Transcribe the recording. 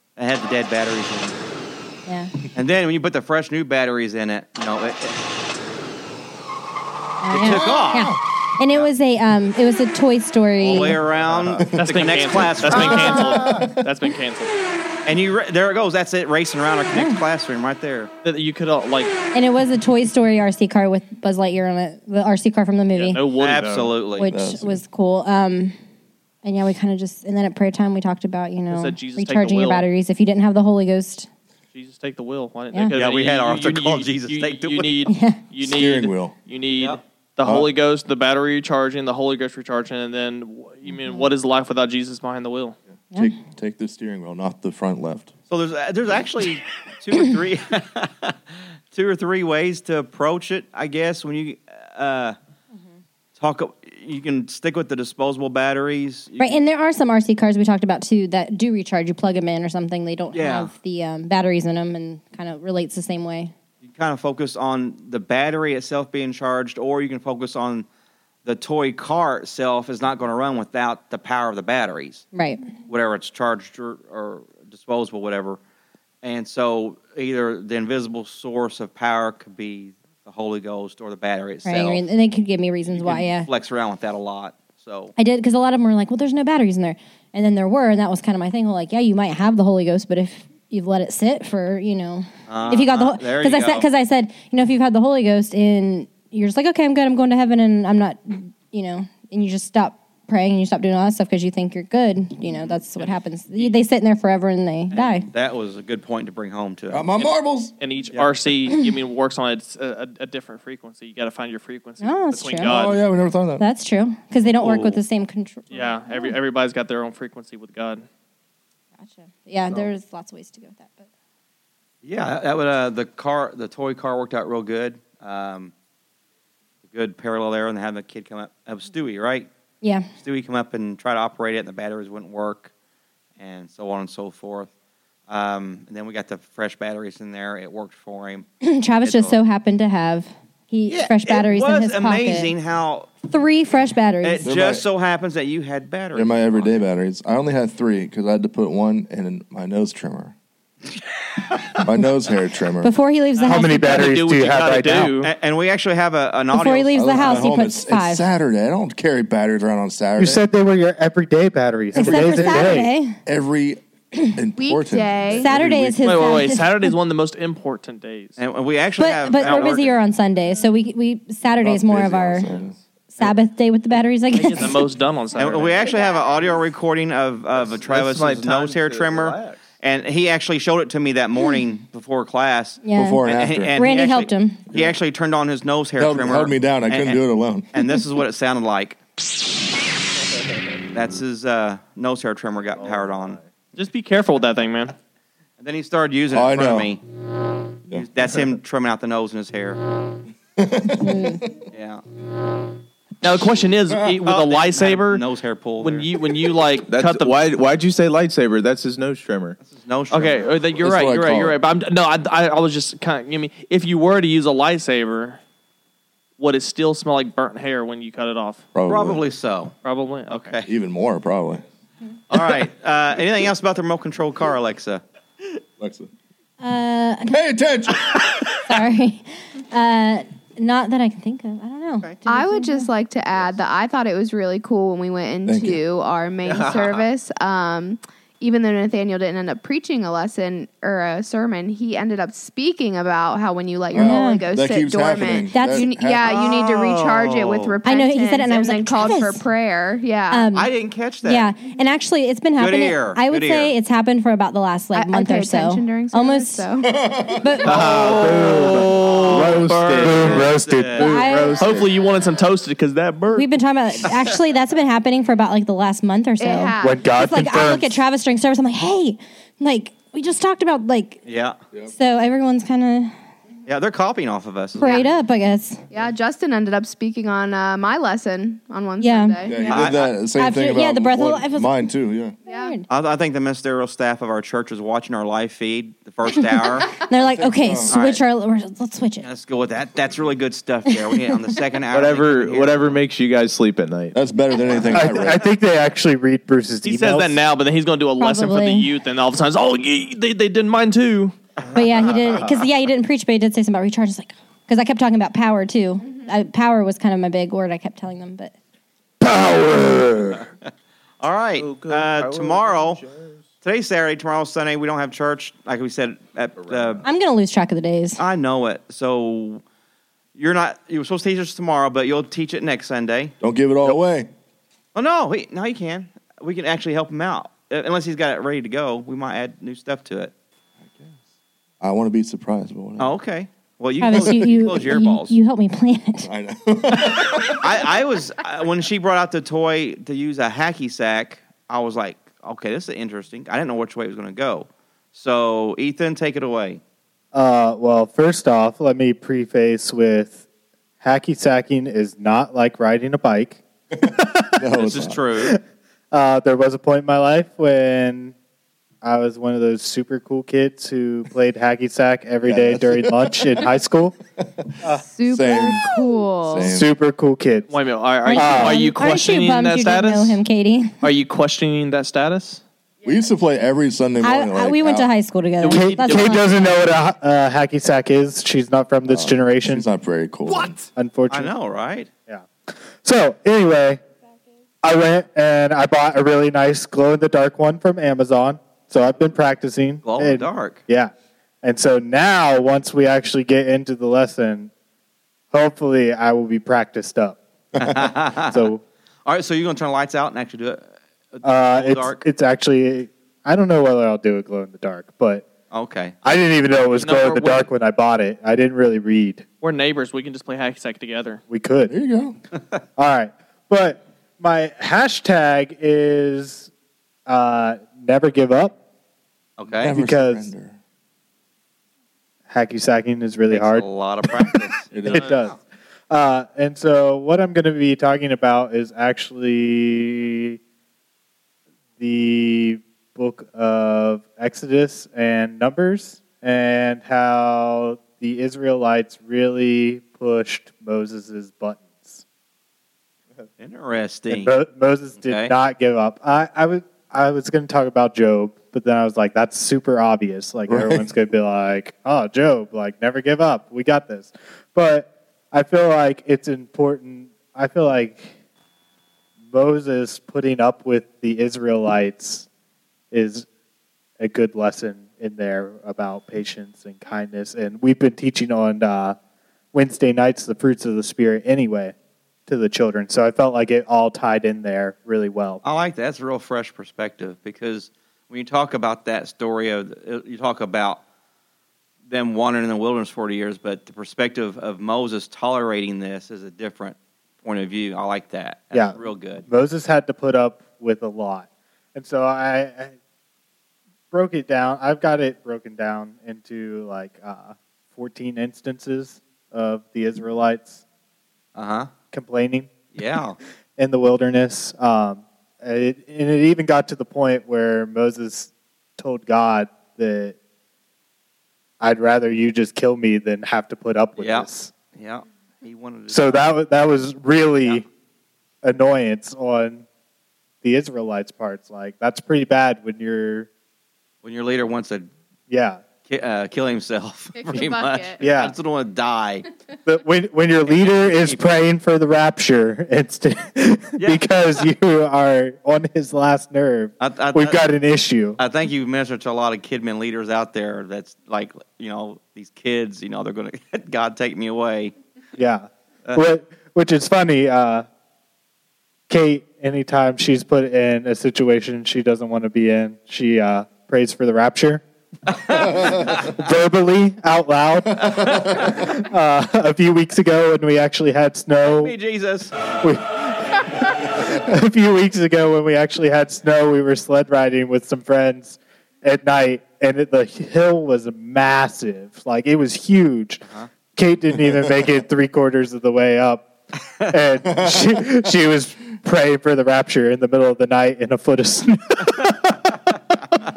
yeah. It had the dead batteries in it. Yeah. And then when you put the fresh new batteries in it, you know, it, it- yeah. took off. Yeah. And it was a um, it was a Toy Story. all the way around That's to the been next canceled. class. That's been canceled. That's been canceled. And you, ra- there it goes. That's it, racing around our connect classroom right there. That You could uh, like And it was a Toy Story RC car with Buzz Lightyear on it, the RC car from the movie, no Woody though. Absolutely. which was cool. Um, and yeah, we kind of just and then at prayer time we talked about you know said, "Jesus, take the recharging your wheel." batteers if you didn't have the Holy Ghost. Jesus take the wheel. Why didn't Yeah. they- Yeah, we had you- our you- altar you- call, you- "Jesus, you- take the you wheel." Need, You need Steering wheel. Uh, You need the Holy Ghost, the battery charging, the Holy Ghost recharging, and then wh- you mean what is life without Jesus behind the wheel? Yeah. Take take the steering wheel, not the front left. So there's uh, there's actually two or three two or three ways to approach it, I guess. When you uh, talk, a- you can stick with the disposable batteries. You Right, and there are some RC cars we talked about too that do recharge. You plug them in or something. They don't Yeah. have the um, batteries in them, and kind of relates the same way. you kind of focus on the battery itself being charged, or you can focus on the toy car itself is not going to run without the power of the batteries, Right. whatever it's charged or, or disposable, whatever. And so either the invisible source of power could be the Holy Ghost or the battery itself. Right. And they could give me reasons You why. can Yeah. flex around with that a lot. So I did because a lot of them were like, "Well, there's no batteries in there," and then there were, and that was kind of my thing. Well, like, yeah, you might have the Holy Ghost, but if you've let it sit for, you know, if you got Uh-huh, the there because you I said go. because I said you know if you've had the Holy Ghost and you're just like, okay, I'm good, I'm going to heaven, and I'm not, you know, and you just stop praying and you stop doing all that stuff because you think you're good, you know, that's what happens. They they sit in there forever and they die. that was a good point to bring home to. Got my marbles. And each RC, you mean works on a, a, a different frequency. You got to find your frequency No, that's between true. God. Oh yeah, we never thought of that. That's true because they don't work with the same control. Yeah, every, everybody's got their own frequency with God. Gotcha. Yeah, there's lots of ways to go with that, but yeah, that would uh, the car, the toy car worked out real good. Um, good parallel there, and they had the kid come up. That was Stewie, right? yeah, Stewie come up and try to operate it, and the batteries wouldn't work, and so on and so forth. Um, and then we got the fresh batteries in there. It worked for him. Travis just so happened to have. He fresh batteries It was in his pocket. amazing how Three fresh it batteries. They're just my- so happens that you had batteries. They're my everyday batteries. I only had three because I had to put one in my nose trimmer, my nose hair trimmer. Before he leaves the How house, many he put- batteries do, do what you you have gotta right do. now? A- and we actually have a, an audio. Before he I leaves live the at house, he home. puts It's- It's five. Saturday. I don't carry batteries around on Saturday. You said they were your everyday batteries. Every Except day's for a day. Saturday. every important Weekday. Saturday is his. Wait, wait, wait. fastest- Saturday's one of the most important days. and we actually But have. but our- we're busier on Sunday, so we we Saturday is more of our Sabbath day with the batteries, I They get the guess. most done on And Saturday. we actually have an audio recording of of a Travis my time nose hair to trimmer, relax. and he actually showed it to me that morning before class. Yeah. Before and And- after. and he Randy actually- helped him. He actually turned on his nose hair held, trimmer. held me down. I couldn't do it alone. And this is what it sounded like. That's his uh, nose hair trimmer got powered on. Just be careful with that thing, man. And then he started using it I in front of know. me. Yeah. That's him trimming out the nose in his hair. yeah. Now the question is, i- with Oh, a they- lightsaber, nose hair pull. when there. you when you like That's cut the why. Why'd you say lightsaber? That's his nose trimmer. nose trimmer. Okay, uh, that- you're That's right. what I You're right. call You're it. right. But I'm no. I, I, I was just kind of. I mean, if you were to use a lightsaber, would it still smell like burnt hair when you cut it off? Probably. Probably so. Probably. Okay. Even more, probably. All right. Uh, anything else about the remote control car, Alexa? Alexa. Uh, Pay attention. sorry, uh, not that I can think of. I don't know. Did I we would think just like to add that I thought it was really cool when we went Thank into our main service. Um, even though Nathaniel didn't end up preaching a lesson or a sermon, he ended up speaking about how when you let your Wow. Holy Ghost That sit keeps dormant, happening. That's- you That ne- yeah, you need to recharge it with Oh. repentance. I know, he said it and I was then like, called for "Travis." prayer. Yeah. Um, I didn't catch that. Yeah, and actually, it's been happening. ear, I would good say ear. it's happened for about the last I- like I month pay or so. attention during service, Almost, so. but Uh-huh. Roasted. Boom, roasted. Boom, I- roasted. Hopefully, you wanted some toasted because that burnt. we've been talking about. Actually, that's been happening for about like the last month or so. it has. When God It's like I look at confirms. Travis during service, I'm like, hey, like we just talked about like Yeah. so everyone's kind Yeah, they're copying off of us. of prayed up, I guess. yeah, Justin ended up speaking on uh, my lesson on one Yeah. Sunday. Yeah, he did that same After- thing about yeah, the breath of one- life was- mine too. Yeah, Yeah. Weird. I, I think the ministerial staff of our church is watching our live feed the first hour. And they're like, okay, switch our our let's switch it. Let's go with that. That's really good stuff there. We hit on the second hour. Whatever. Thank you. Whatever makes you guys sleep at night. that's better than anything I, I, read. I think they actually read Bruce's he emails. says that now, but then he's going to do a lesson for the Probably. youth, and all of a sudden, it's, oh, ye- they they didn't mind too. But yeah, he did because yeah, he didn't preach, but he did say something about recharge. It's like because I kept talking about power too. I, power was kind of my big word. I kept telling them, but All right. Uh, tomorrow, today's Saturday, tomorrow's Sunday. We don't have church, like we said at the I'm gonna lose track of the days. I know it. So you're not. You were supposed to teach us tomorrow, but you'll teach it next Sunday. Don't give it all away. Oh no! Wait, no, you can. We can actually help him out. Uh, Unless he's got it ready to go, we might add new stuff to it. I want to be surprised, but whatever. Oh, okay. Well, you Travis, close, you, you, close your you- earballs. you helped me plan it. I know. I, I was I, when she brought out the toy to use a hacky sack. I was like, okay, this is interesting. I didn't know which way it was going to go. So Ethan, take it away. Uh, well, first off, let me preface with hacky sacking is not like riding a bike. No, it's this is not. true. Uh, there was a point in my life when I was one of those super cool kids who played hacky sack every Yeah, day that's- during lunch in high school. Super Uh, Same. cool. Same. Super cool kids. Wait a minute. Are, are, you, Aren't are you Aren't questioning you bummed that you status? Didn't know him, Katie. Are you questioning that status? We used to play every Sunday I, morning. I, like, we went to out. high school together. Kate, That's Kate fine. doesn't know what a ha- uh, hacky sack is. She's not from this generation, Uh, She's not very cool. What? I unfortunately. know, right? So anyway, I went and I bought a really nice glow in the dark one from Amazon. So I've been practicing. Glow in the And- dark. Yeah. And so now, once we actually get into the lesson, hopefully I will be practiced up. uh, so All right, so you're going to turn the lights out and actually do it. uh, it's dark. it's actually I don't know whether I'll do a glow in the dark, but Okay. I didn't even know it was No, glow in the we're- dark when I bought it. I didn't really read. We're neighbors. We can just play hacky sack together. We could. There you go. All right. But my hashtag is uh, never give up. Okay. Never Because- surrender. Hacky sacking is really Takes hard. A lot of practice. It It does. Uh, and so, what I'm going to be talking about is actually the book of Exodus and Numbers and how the Israelites really pushed Moses' buttons. Interesting. And Mo- Moses did Okay. not give up. I, I was I was going to talk about Job, but then I was like, that's super obvious. Like Right. everyone's going to be like, oh, Job, like never give up. We got this. But I feel like it's important. I feel like Moses putting up with the Israelites is a good lesson in there about patience and kindness. And we've been teaching on uh, Wednesday nights the fruits of the spirit anyway to the children. So I felt like it all tied in there really well. I like that. That's a real fresh perspective because when you talk about that story of you talk about them wandering in the wilderness forty years, but the perspective of Moses tolerating this is a different point of view. I like that. That's Yeah. real good. Moses had to put up with a lot. And so I, I broke it down. I've got it broken down into like uh, 14 instances of the Israelites Uh huh. complaining Yeah. in the wilderness. Um, it, and it even got to the point where Moses told God that I'd rather you just kill me than have to put up with Yeah. this. yeah. He wanted to So that was that was really Yeah. annoyance on the Israelites' parts. Like that's pretty bad when you're when your leader wants to yeah ki- uh, kill himself. Kick the Pretty much. bucket. Yeah. I just don't want to die. but when when your leader is praying for the rapture instead because you are on his last nerve. I, I, We've got an issue. I think you ministered to a lot of kidmen leaders out there. That's like, you know, these kids. You know, they're going to God take me away. Yeah. Uh. Wh- Which is funny. Uh, Kate, anytime she's put in a situation she doesn't want to be in, she uh, prays for the rapture verbally out loud. uh, a few weeks ago, when we actually had snow, Hey, Jesus. a few weeks ago when we actually had snow, we were sled riding with some friends at night, and it, the hill was massive. Like it was huge. Kate didn't even make it three quarters of the way up, and she she was praying for the rapture in the middle of the night in a foot of snow.